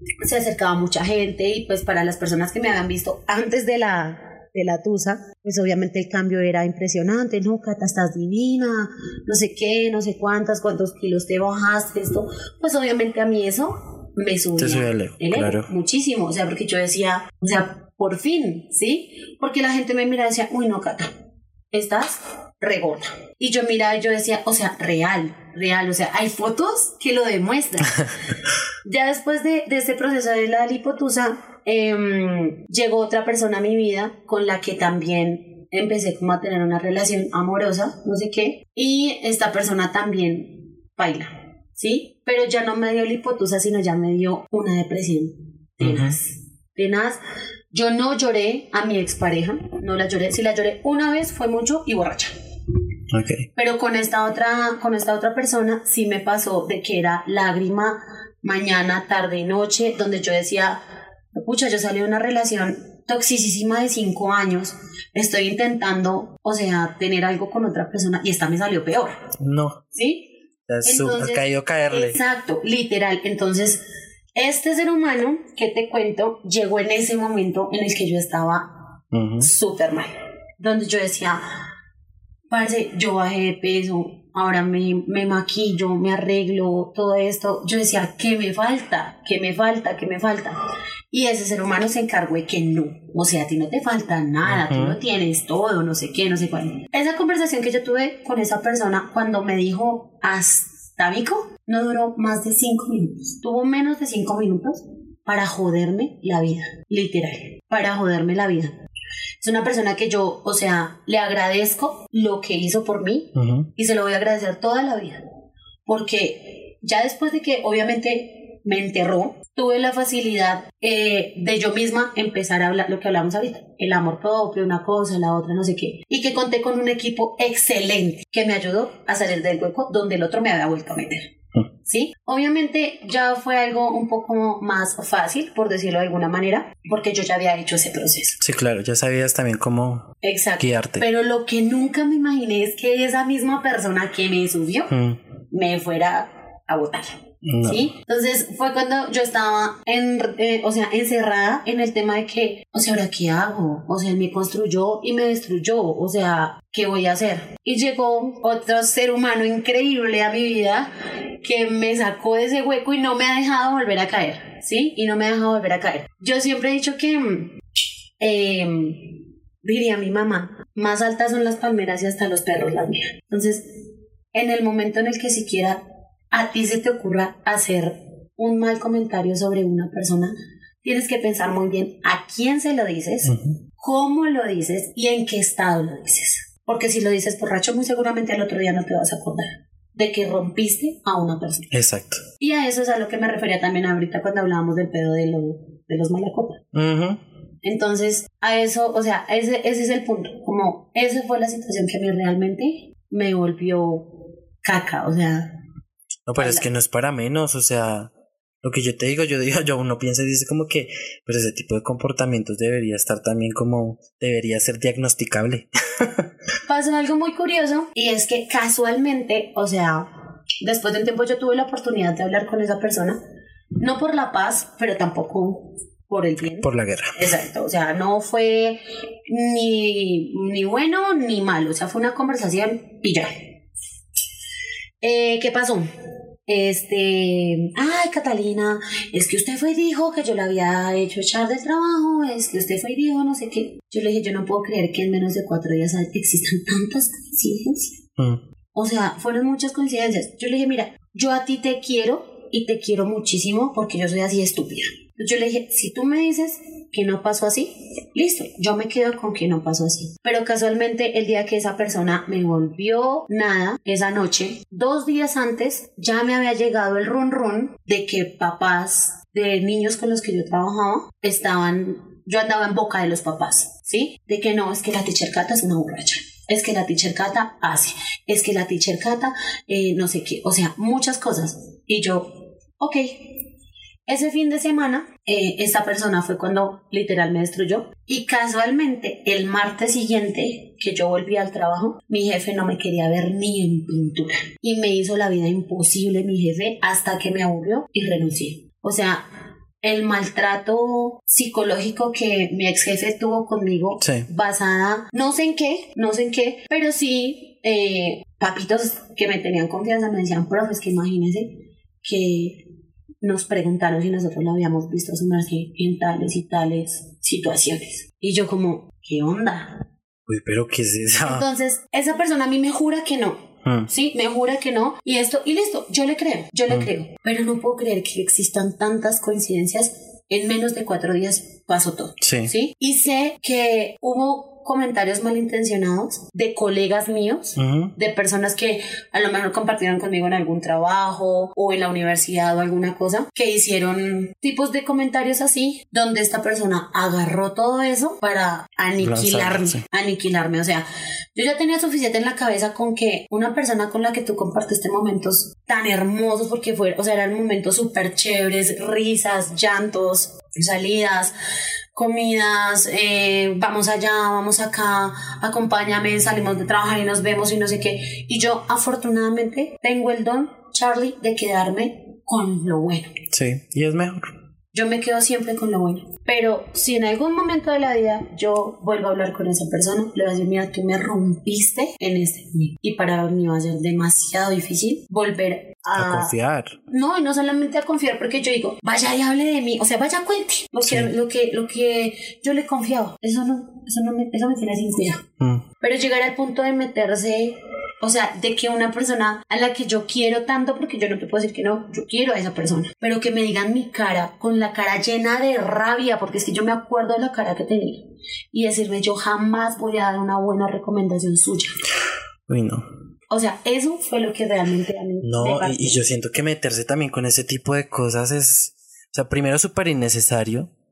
se acercaba mucha gente y pues para las personas que me habían visto antes de la, de la tusa, pues obviamente el cambio era impresionante, no, Cata, estás divina, no sé qué, no sé cuántas, cuántos kilos te bajaste, esto, pues obviamente a mí eso me subía el claro. muchísimo, o sea, porque yo decía, o sea, por fin, ¿sí? Porque la gente me miraba y decía, uy, no, Cata, estás regorda. Y yo miraba y yo decía, o sea, real, real, o sea, hay fotos que lo demuestran. ya después de, de, este proceso de la lipotusa, em, llegó otra persona a mi vida con la que también empecé como a tener una relación amorosa, no sé qué, y esta persona también baila, ¿sí? Pero ya no me dio lipotusa, sino ya me dio una depresión tenaz, tenaz. Yo no lloré a mi expareja, no la lloré, si la lloré una vez fue mucho y borracha. Pero con esta otra, con esta otra persona sí me pasó de que era lágrima mañana, tarde y noche, donde yo decía, pucha, yo salí de una relación toxicísima de cinco años, estoy intentando, o sea, tener algo con otra persona y esta me salió peor. No. ¿Sí? ha caído caerle. Exacto, literal. Entonces, este ser humano que te cuento llegó en ese momento en el que yo estaba súper mal, donde yo decía, Parce, yo bajé de peso, ahora me, me maquillo, me arreglo, todo esto. Yo decía, ¿qué me falta? ¿Qué me falta? ¿Qué me falta? Y ese ser humano se encargó de que no. O sea, a ti no te falta nada, tú lo tienes todo, no sé qué, no sé cuál. Esa conversación que yo tuve con esa persona cuando me dijo hasta Vico, no duró más de cinco minutos. Tuvo menos de cinco minutos para joderme la vida, literal, para joderme la vida. Es una persona que yo, o sea, le agradezco lo que hizo por mí y se lo voy a agradecer toda la vida. Porque ya después de que obviamente me enterró, tuve la facilidad eh, de yo misma empezar a hablar lo que hablamos ahorita, el amor propio, una cosa, la otra, no sé qué, y que conté con un equipo excelente que me ayudó a salir del hueco donde el otro me había vuelto a meter. ¿Sí? Obviamente ya fue algo un poco más fácil, por decirlo de alguna manera, porque yo ya había hecho ese proceso. Sí, claro, ya sabías también cómo Exacto. guiarte. Pero lo que nunca me imaginé es que esa misma persona que me subió Mm, me fuera a votar. ¿Sí? Entonces fue cuando yo estaba eh, o sea, encerrada en el tema de que, o sea, ¿ahora qué hago? O sea, él me construyó y me destruyó, o sea, ¿qué voy a hacer? Y llegó otro ser humano increíble a mi vida que me sacó de ese hueco y no me ha dejado volver a caer, ¿sí? Y no me ha dejado volver a caer. Yo siempre he dicho que, em, diría mi mamá, más altas son las palmeras y hasta los perros las miran. Entonces, en el momento en el que siquiera a ti se te ocurra hacer un mal comentario sobre una persona, tienes que pensar muy bien a quién se lo dices, cómo lo dices y en qué estado lo dices. Porque si lo dices borracho, muy seguramente al otro día no te vas a acordar de que rompiste a una persona. Exacto. Y a eso es a lo que me refería también ahorita cuando hablábamos del pedo de, lo, de los malacopas. Entonces, a eso, o sea, ese, ese es el punto. Como, esa fue la situación que a mí realmente me volvió caca, o sea, No, pero es que no es para menos, o sea, lo que yo te digo, yo digo, yo uno piensa y dice como que, pero ese tipo de comportamientos debería estar también como, debería ser diagnosticable. pasó algo muy curioso y es que casualmente, o sea, después de un tiempo yo tuve la oportunidad de hablar con esa persona, no por la paz, pero tampoco por el bien. Por la guerra. Exacto, o sea, no fue ni, ni bueno ni malo, o sea, fue una conversación y ya. Eh, ¿Qué pasó? Este, ay Catalina, es que usted fue y dijo que yo la había hecho echar del trabajo, es que usted fue y dijo no sé qué. Yo le dije, yo no puedo creer que en menos de cuatro días existan tantas coincidencias. Mm, O sea, fueron muchas coincidencias. Yo le dije, mira, yo a ti te quiero y te quiero muchísimo porque yo soy así estúpida. Yo le dije, si tú me dices que no pasó así, listo, yo me quedo con que no pasó así. Pero casualmente el día que esa persona me volvió nada, esa noche, dos días antes, ya me había llegado el run run de que papás de niños con los que yo trabajaba estaban, yo andaba en boca de los papás, ¿sí? De que no, es que la teacher Cata es una borracha. Es que la teacher Cata hace, es que la teacher Cata eh, no sé qué, o sea, muchas cosas. Y yo, ok, ese fin de semana, eh, esta persona fue cuando literal me destruyó. Y casualmente, el martes siguiente que yo volví al trabajo, mi jefe no me quería ver ni en pintura. Y me hizo la vida imposible mi jefe hasta que me aburrió y renuncié. O sea, el maltrato psicológico que mi ex jefe tuvo conmigo, Sí. basada, no sé en qué, no sé en qué, pero sí, eh, papitos que me tenían confianza me decían, profe, es que imagínese que nos preguntaron si nosotros lo habíamos visto sumergir en tales y tales situaciones. Y yo como, ¿qué onda? Uy, pero ¿qué es esa? Entonces, esa persona a mí me jura que no. Mm, Sí, me jura que no. Y esto, y listo, yo le creo, yo le Mm. creo. Pero no puedo creer que existan tantas coincidencias. En menos de cuatro días pasó todo. Sí. ¿Sí? Y sé que hubo comentarios malintencionados de colegas míos de personas que a lo mejor compartieron conmigo en algún trabajo o en la universidad o alguna cosa, que hicieron tipos de comentarios así, donde esta persona agarró todo eso para aniquilarme, Lanzarse. aniquilarme. O sea, yo ya tenía suficiente en la cabeza con que una persona con la que tú compartiste momentos tan hermosos, porque fue, o sea, eran momentos súper chéveres, risas, llantos, salidas, comidas, eh, vamos allá, vamos acá, acompáñame, salimos de trabajar y nos vemos y no sé qué. Y yo afortunadamente tengo el don, Charlie, de quedarme con lo bueno. Sí, y es mejor. Yo me quedo siempre con lo bueno. Pero si en algún momento de la vida yo vuelvo a hablar con esa persona, le voy a decir, mira, tú me rompiste en este Y para mí va a ser demasiado difícil volver a, confiar. No, y no solamente a confiar, porque yo digo, vaya y hable de mí, o sea, vaya cuente lo que, lo que, lo que yo le confiaba. Eso no, eso no me, eso me tiene sin cuidado. Mm. Pero llegar al punto de meterse o sea, de que una persona a la que yo quiero tanto, porque yo no te puedo decir que no, yo quiero a esa persona, pero que me digan mi cara, con la cara llena de rabia, porque es que yo me acuerdo de la cara que tenía, y decirme yo jamás voy a dar una buena recomendación suya. Uy, no. O sea, eso fue lo que realmente a mí No, y, y, yo siento que meterse también con ese tipo de cosas es, o sea, primero súper innecesario